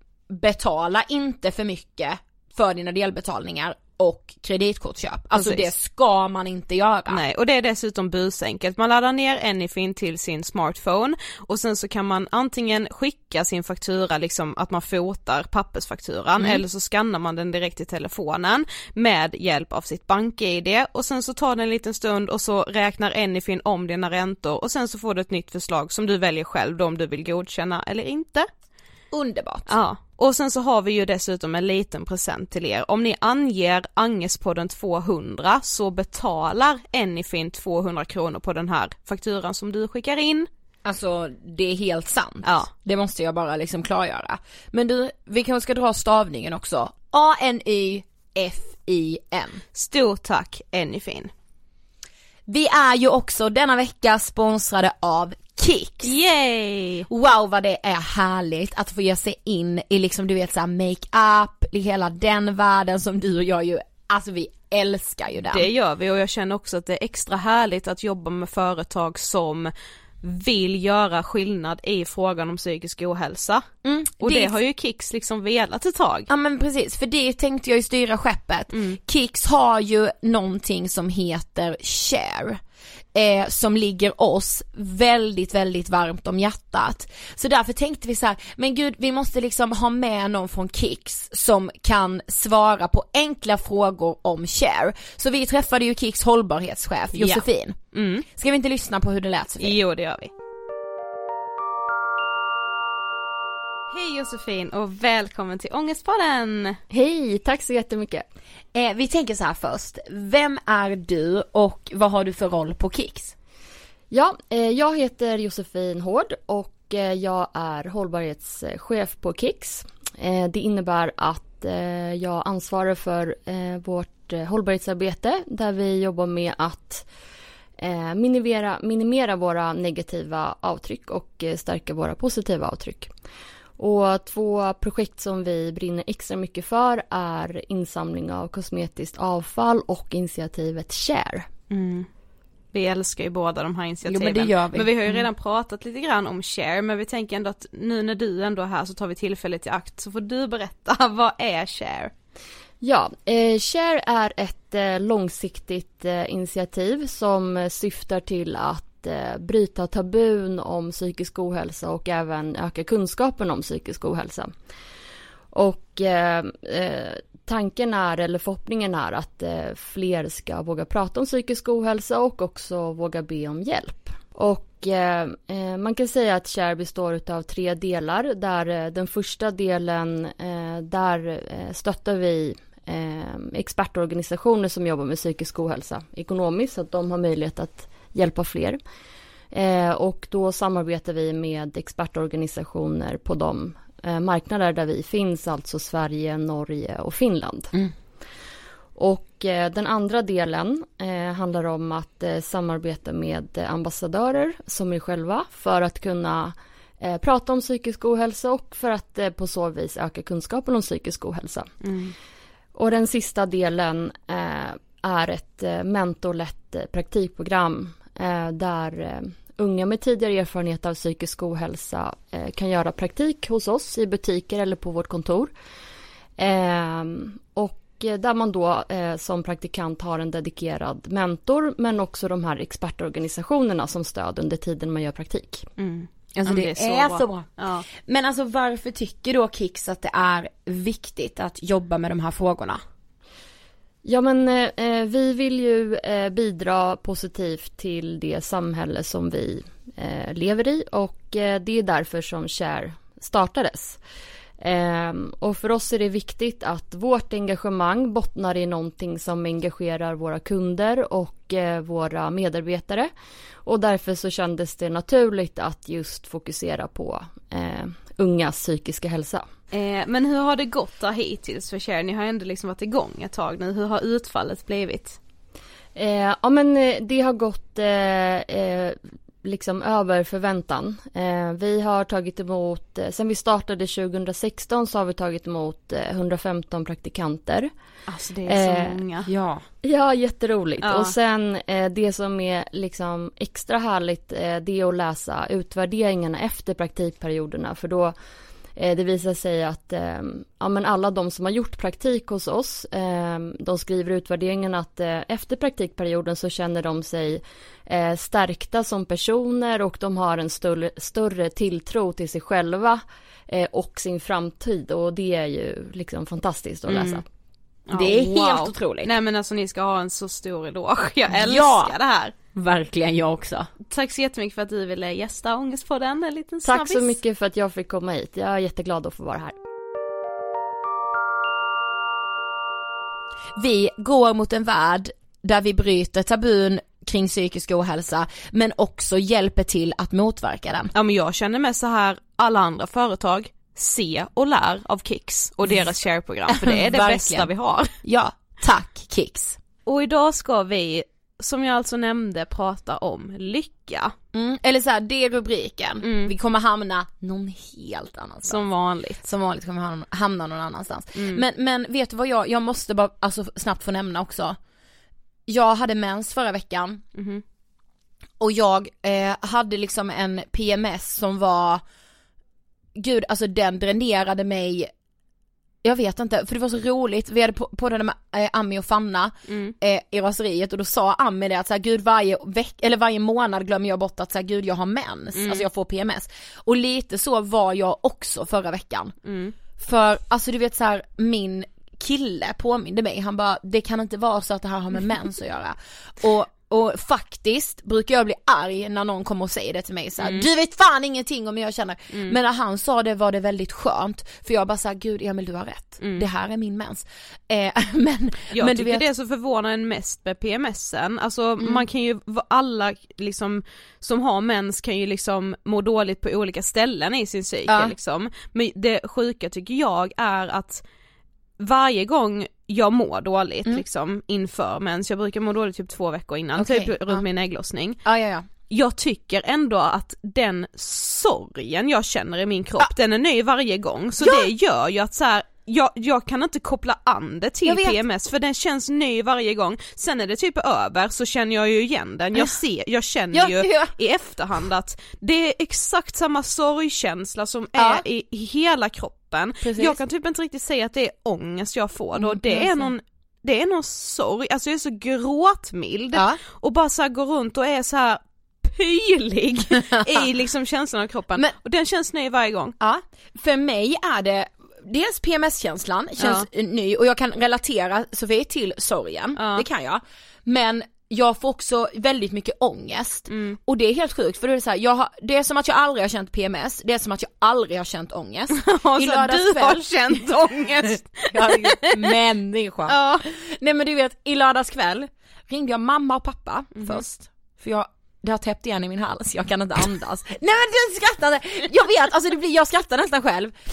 betala inte för mycket för dina delbetalningar och kreditkortsköp. Alltså Precis. det ska man inte göra. Nej, och det är dessutom busenkelt. Man laddar ner Anyfin till sin smartphone och sen så kan man antingen skicka sin faktura, liksom att man fotar pappersfakturan eller så skannar man den direkt i telefonen med hjälp av sitt bank-id och sen så tar det en liten stund och så räknar Anyfin om dina räntor och sen så får du ett nytt förslag som du väljer själv då om du vill godkänna eller inte. Underbart. Ja, och sen så har vi ju dessutom en liten present till er. Om ni anger Angespodden 200 så betalar Anyfin 200 kronor på den här fakturan som du skickar in. Alltså det är helt sant. Ja. Det måste jag bara liksom klargöra. Men du, vi kanske ska dra stavningen också. A-N-Y F-I-N. Stort tack Anyfin. Vi är ju också denna vecka sponsrade av Kicks. Yay! Wow vad det är härligt att få ge sig in i liksom du vet såhär makeup, i hela den världen som du och jag ju, alltså vi älskar ju den. Det gör vi och jag känner också att det är extra härligt att jobba med företag som vill göra skillnad i frågan om psykisk ohälsa. Mm, Och det, det- har ju Kicks liksom velat ett tag. Ja men precis, för det tänkte jag ju styra skeppet. Mm. Kicks har ju någonting som heter share. Eh, som ligger oss väldigt, väldigt varmt om hjärtat. Så därför tänkte vi så här, men gud vi måste liksom ha med någon från Kicks som kan svara på enkla frågor om share. Så vi träffade ju Kicks hållbarhetschef. Josefin. Mm. Ska vi inte lyssna på hur det lät Sofie? Jo det gör vi. Hej Josefin och välkommen till Ångestpodden! Hej, tack så jättemycket. Eh, vi tänker så här först, vem är du och vad har du för roll på Kicks? Ja, eh, jag heter Josefin Hård och eh, jag är hållbarhetschef på Kicks. Eh, det innebär att eh, jag ansvarar för eh, vårt hållbarhetsarbete där vi jobbar med att eh, minimera, minimera våra negativa avtryck och eh, stärka våra positiva avtryck. Och två projekt som vi brinner extra mycket för är insamling av kosmetiskt avfall och initiativet Share. Mm. Vi älskar ju båda de här initiativen. Jo, men det gör vi. Men vi har ju Mm. redan pratat lite grann om share men vi tänker ändå att nu när du ändå är här så tar vi tillfället i akt så får du berätta, vad är share? Ja, eh, Share är ett eh, långsiktigt eh, initiativ som eh, syftar till att eh, bryta tabun om psykisk ohälsa och även öka kunskapen om psykisk ohälsa. Och eh, eh, tanken är, eller förhoppningen är att eh, fler ska våga prata om psykisk ohälsa och också våga be om hjälp. Och eh, eh, man kan säga att Share består av tre delar där eh, den första delen eh, där eh, stöttar vi eh, expertorganisationer som jobbar med psykisk ohälsa ekonomiskt så att de har möjlighet att hjälpa fler. Eh, och då samarbetar vi med expertorganisationer på de eh, marknader där vi finns, alltså Sverige, Norge och Finland. Mm. Och eh, den andra delen eh, handlar om att eh, samarbeta med ambassadörer som är själva för att kunna eh, prata om psykisk ohälsa och för att på så vis öka kunskapen om psykisk ohälsa. Och den sista delen eh, är ett eh, mentorlett eh, praktikprogram där unga med tidigare erfarenhet av psykisk ohälsa kan göra praktik hos oss i butiker eller på vårt kontor. Ehm, och där man då som praktikant har en dedikerad mentor men också de här expertorganisationerna som stöd under tiden man gör praktik. Mm. Alltså men det, är, så bra. Ja. Men alltså varför tycker då Kicks att det är viktigt att jobba med de här frågorna? Ja men eh, eh, vi vill ju eh, bidra positivt till det samhälle som vi eh, lever i och eh, det är därför som Share startades. Ehm, och för oss är det viktigt att vårt engagemang bottnar i någonting som engagerar våra kunder och eh, våra medarbetare. Och därför så kändes det naturligt att just fokusera på eh, ungas psykiska hälsa. Eh, men hur har det gått där hittills för share? Ni har ändå liksom varit igång ett tag nu. Hur har utfallet blivit? Eh, ja men eh, det har gått eh, liksom över förväntan. Eh, vi har tagit emot, eh, sen vi startade 2016 så har vi tagit emot eh, 115 praktikanter. Alltså det är så Eh, många. Ja. Ja, jätteroligt. Ja. Och sen eh, det som är liksom extra härligt eh, det är att läsa utvärderingarna efter praktikperioderna för då eh, det visar sig att eh, ja, men alla de som har gjort praktik hos oss eh, de skriver i utvärderingen att eh, efter praktikperioden så känner de sig eh, stärkta som personer och de har en större, större tilltro till sig själva eh, och sin framtid och det är ju liksom fantastiskt att läsa. Ja, Det är helt otroligt. Nej men alltså ni ska ha en så stor eloge. Jag älskar Ja. det här. Verkligen jag också. Tack så jättemycket för att du ville gästa Ångestpodden, en liten Tack snabbis. så mycket för att jag fick komma hit. Jag är jätteglad att få vara här. Vi går mot en värld där vi bryter tabun kring psykisk ohälsa men också hjälper till att motverka den. Ja men jag känner mig så här, alla andra företag se och lär av Kicks och deras share-program för det är det bästa vi har. Ja, tack Kicks. Och idag ska vi, som jag alltså nämnde, prata om lycka. Mm, eller så här, det är rubriken. Mm. Vi kommer hamna någon helt annanstans. Som vanligt. Som vanligt kommer vi hamna- någon annanstans. Mm. Men, men vet du vad jag, jag måste bara alltså, snabbt få nämna också. Jag hade mens förra veckan Mhm. och jag eh, hade liksom en PMS som var, gud alltså den dränerade mig jag vet inte, för det var så roligt, vi hade på- poddade med eh, Ami och Fanna Mm. eh, i raseriet och då sa Ami det att så här, gud varje veck eller varje månad glömmer jag bort att så här, gud jag har mens, Mm. alltså jag får PMS. Och lite så var jag också förra veckan. Mm. För alltså du vet så här, min kille påminde mig, han bara det kan inte vara så att det här har med mens att göra. Och, och faktiskt brukar jag bli arg när någon kommer och säger det till mig så här, Mm. du vet fan ingenting om hur jag känner. Men när han sa det var det väldigt skönt, för jag bara såhär, gud Emil du har rätt, det här är min mens. Eh, men, Jag men tycker vet, det är så förvånande mest med PMSen, alltså Mm. man kan ju, alla liksom som har mens kan ju liksom må dåligt på olika ställen i sin cykel Ja. liksom. Men det sjuka tycker jag är att varje gång jag mår dåligt Mm. liksom inför mens, jag brukar må dåligt typ två veckor innan, Okej, typ runt ja. min ägglossning. ja ja ja. Jag tycker ändå att den sorgen jag känner i min kropp, den är ny varje gång, så det gör ju att så här, jag, jag kan inte koppla an det till. PMS för den känns ny varje gång, sen när det typ är över så känner jag ju igen den, jag ser, jag känner Ja, ju ja. i efterhand att det är exakt samma sorgkänsla som Ja. är i, i hela kroppen. Precis. Jag kan typ inte riktigt säga att det är ångest jag får då, Mm, det är någon det är någon sorg, alltså jag är så gråtmild och bara så går runt och är så här pylig i liksom känslan av kroppen Men- och den känns ny varje gång. Ja, för mig är det Dels PMS-känslan känns ny och jag kan relatera Sofie till sorgen, Ja. det kan jag. Men jag får också väldigt mycket ångest Mm. och det är helt sjukt för det är så här, jag har, det är som att jag aldrig har känt PMS, det är som att jag aldrig har känt ångest. I du lördagskväll- har känt ångest. Jag är ju människa. ja. Nej men du vet, i lördags kväll ringde jag mamma och pappa Mhm. först. För jag, det har täppt igen i min hals, jag kan inte andas. Nej men du skrattar jag vet, alltså det blir, jag skrattar nästan själv.